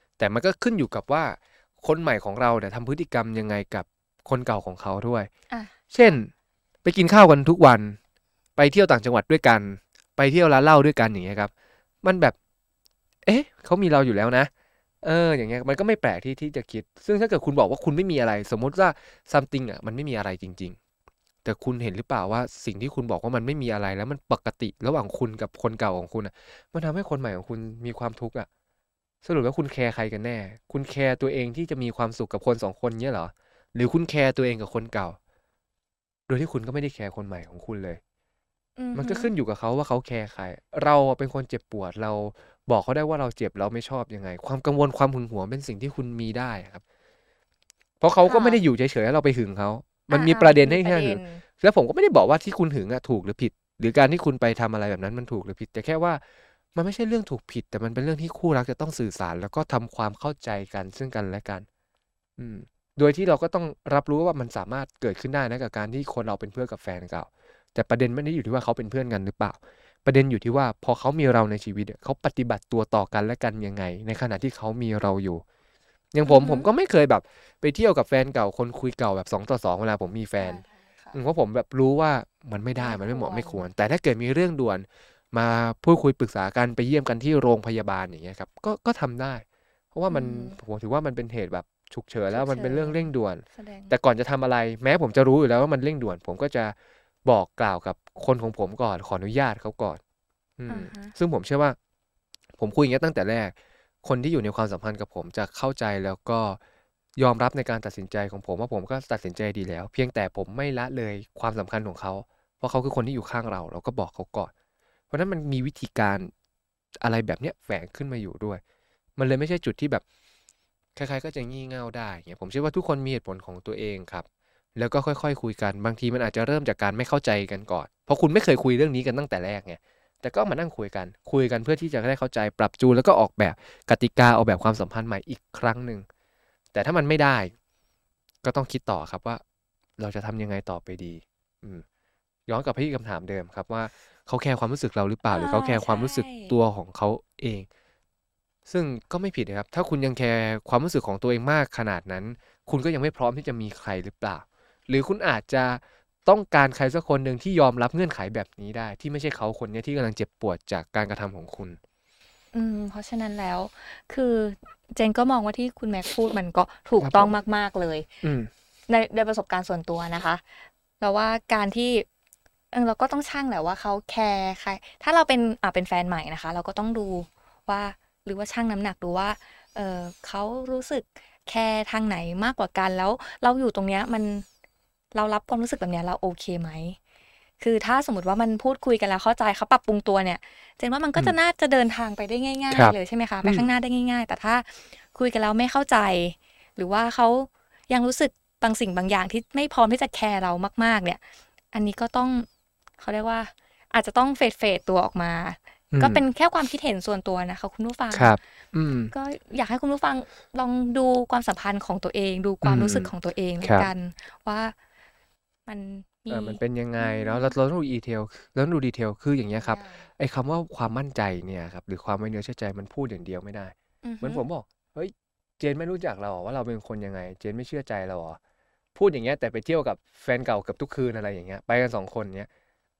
แต่มันก็ขึ้นอยู่กับว่าคนใหม่ของเราเนี่ยทำพฤติกรรมยังไงกับคนเก่าของเขาด้วย อะ เช่น ไปกินข้าวกันทุกวัน ไปเที่ยวต่างจังหวัดด้วยกัน ไปเที่ยวร้านเหล้าด้วยกันอย่างเงี้ยครับ มันแบบ เอ๊ะเขามีเราอยู่แล้วนะเอออย่างเงี้ยมันก็ไม่แปลกที่ที่จะคิด ซึ่งถ้าเกิดคุณบอกว่าคุณไม่มีอะไร สมมติว่า something อะมันไม่มีอะไรจริง ๆ แต่คุณเห็นหรือเปล่าว่าสิ่งที่คุณบอกว่ามันไม่มีอะไรแล้วมันปกติระหว่างคุณกับคนเก่าของคุณอะ มันทำให้คนใหม่ของคุณมีความทุกข์อะ สรุปว่าคุณแคร์ใครกันแน่ คุณแคร์ตัวเองที่จะมีความสุขกับคนสองคนเนี้ยเหรอหรือคุณแคร์ตัวเองกับคนเก่า โดยที่คุณก็ไม่ได้แคร์คนใหม่ของคุณเลย มันก็ฮึขึ้นอยู่กับเขาว่าเขาแคร์ใคร เราอะเป็นคนเจ็บปวดเราบอกเขาได้ว่าเราเจ็บเราไม่ชอบยังไง ความกังวลความหึงหวงเป็นสิ่งที่คุณมีได้ครับ เพราะเขาก็ไม่ได้อยู่เฉยๆแล้วเราไปหึงเขา มันมีอ่าประเด็นมีให้ปแค่ระหึเด็งนแล้วผมก็ไม่ได้บอกว่าที่คุณหึงอะถูกหรือผิด หรือการที่คุณไปทำอะไรแบบนั้นมันถูกหรือผิด แต่แค่ว่ามันไม่ใช่เรื่องถูกผิด แต่มันเป็นเรื่องที่คู่รักจะต้องสื่อสาร แล้วก็ทำความเข้าใจกันซึ่งกันและกัน อืม โดยที่เราก็ต้องรับรู้ว่ามันสามารถเกิดขึ้นได้นะกับการที่คนเราเป็นเพื่อนกับแฟนเก่า แต่ประเด็นไม่ได้อยู่ที่ว่าเขาเป็นเพื่อนกันหรือเปล่า ประเด็นอยู่ที่ว่าพอเขามีเราในชีวิตอะเขาปฏิบัติตัวต่อกันและกันยังไง ในขณะที่เขามีเราอยู่ อย่างผมอือฮึผมก็ไม่เคยแบบ ไปเที่ยวกับแฟนเก่าคนคุยเก่าแบบสองต่อสองเวลาผมมีแฟนค่ะอืมเพราะผมแบบรู้ว่ามันไม่ได้ไม่มันไม่เหมาะควรไม่ควร แต่ถ้าเกิดมีเรื่องด่วนมาพูดคุยปรึกษากันไปเยี่ยมกันที่โรงพยาบาลอย่างเงี้ยครับก็ก็ทำได้ เพราะว่ามันผมถือว่ามันเป็นเหตุแบบฉุกเฉินแล้วมันเป็นเรื่องเร่งด่วนแสดงแต่ก่อนจะทำอะไร แม้ผมจะรู้อยู่แล้วว่ามันเร่งด่วน ผมก็จะ บอกกล่าวกับคนของผมก่อนขออนุญาตเขาก่อน อืมอ่าฮะซึ่งผมเชื่อว่า ผมคุยอย่างนี้ยตั้งแต่แรก คนที่อยู่ในความสัมพันธ์กับผมจะเข้าใจแล้วก็ยอมรับในการตัดสินใจของผมว่าผมก็ตัดสินใจดีแล้ว เพียงแต่ผมไม่ละเลยความสำคัญของเขา เพราะเขาคือคนที่อยู่ข้างเรา เราก็บอกเขาก่อน เพราะฉะนั้นมันมีวิธีการอะไรแบบเนี้ยแฝงขึ้นมาอยู่ด้วย มันเลยไม่ใช่จุดที่แบบใครๆก็จะงี่เง่าได้เงี้ยผมเชื่อว่าทุกคนมีเหตุผลของตัวเองครับ แล้วก็ค่อย ๆ คุยกันบางทีมันอาจจะเริ่มจากการไม่เข้าใจกันก่อน เพราะคุณไม่เคยคุยเรื่องนี้กันตั้งแต่แรกไงแต่ก็มานั่งคุยกัน คุยกันเพื่อที่จะได้เข้าใจปรับจูนแล้วก็ออกแบบกติกาออกแบบความสัมพันธ์ใหม่อีกครั้งหนึ่งแต่ถ้ามันไม่ได้ ก็ต้องคิดต่อครับว่า เราจะทำยังไงต่อไปดี อืมย้อนกลับไปที่คำถามเดิมครับว่าเขาแคร์ความรู้สึกเราหรือเปล่าหรือเขาแคร์ความรู้สึกตัวของเขาเอง ซึ่งก็ไม่ผิดนะครับ ถ้าคุณยังแคร์ความรู้สึกของตัวเองมากขนาดนั้น คุณก็ยังไม่พร้อมที่จะมีใครหรือเปล่า หรือคุณอาจจะต้องการใครสักคนหนึ่งที่ยอมรับเงื่อนไขแบบนี้ได้ ที่ไม่ใช่เขาคนเนี้ยที่กำลังเจ็บปวดจากการกระทำของคุณ อืม เพราะฉะนั้นแล้ว คือเจนก็มองว่าที่คุณแม็กพูดมันก็ถูกครับต้องผมมาก ๆเลยอืมในในประสบการณ์ส่วนตัวนะคะเราว่าการที่เออเราก็ต้องช่างแหละว่าเขาแคร์ใคร ถ้าเราเป็นอ่าเป็นแฟนใหม่นะคะ เราก็ต้องดูว่าหรือว่าช่างน้ำหนักดูว่า เออเขารู้สึกแคร์ทางไหนมากกว่ากันแล้ว เราอยู่ตรงเนี้ยมัน เรารับความรู้สึกแบบเนี้ยเราโอเคไหมคือถ้าสมมติว่ามันพูดคุยกันแล้วเข้าใจเขาปรับปรุงตัวเนี่ยเจนว่ามันก็จะอืมน่าจะเดินทางไปได้ง่ายครับๆเลยใช่ไหมคะไปอืมข้างหน้าได้ง่าย ๆ แต่ถ้าคุยกันแล้วไม่เข้าใจ หรือว่าเขายังรู้สึกบางสิ่งบางอย่างที่ไม่พร้อมที่จะแคร์เรามาก ๆ เนี่ย อันนี้ก็ต้องเขาเรียกว่า อาจจะต้องเฟดเฟดตัวออกมาอืมก็เป็นแค่ความคิดเห็นส่วนตัวนะคะคุณผู้ฟังครับอืมก็อยากให้คุณผู้ฟังลองดูความสัมพันธ์ของตัวเอง ดูความอืมรู้สึกของตัวเองคแล้รัวบกันว่า มันมีเออมันเป็นยังไงอืมเนาะเราเราต้องดูดีเทลเราต้องดูดีเทลคืออย่างเงี้ยครับไอ้คำว่าความมั่นใจเนี่ยครับหรือความไว้เนื้อเชื่อใจมันพูดอย่างเดียวไม่ได้เหมือนผมบอกเฮ้ยเจนไม่รู้จักเราเหรอว่าเราเป็นคนยังไง เจนไม่เชื่อใจเราเหรอพูดอย่างเงี้ยแต่ไปเที่ยวกับแฟนเก่าเกือบทุกคืนอะไรอย่างเงี้ยไปกันสองคนเนี้ย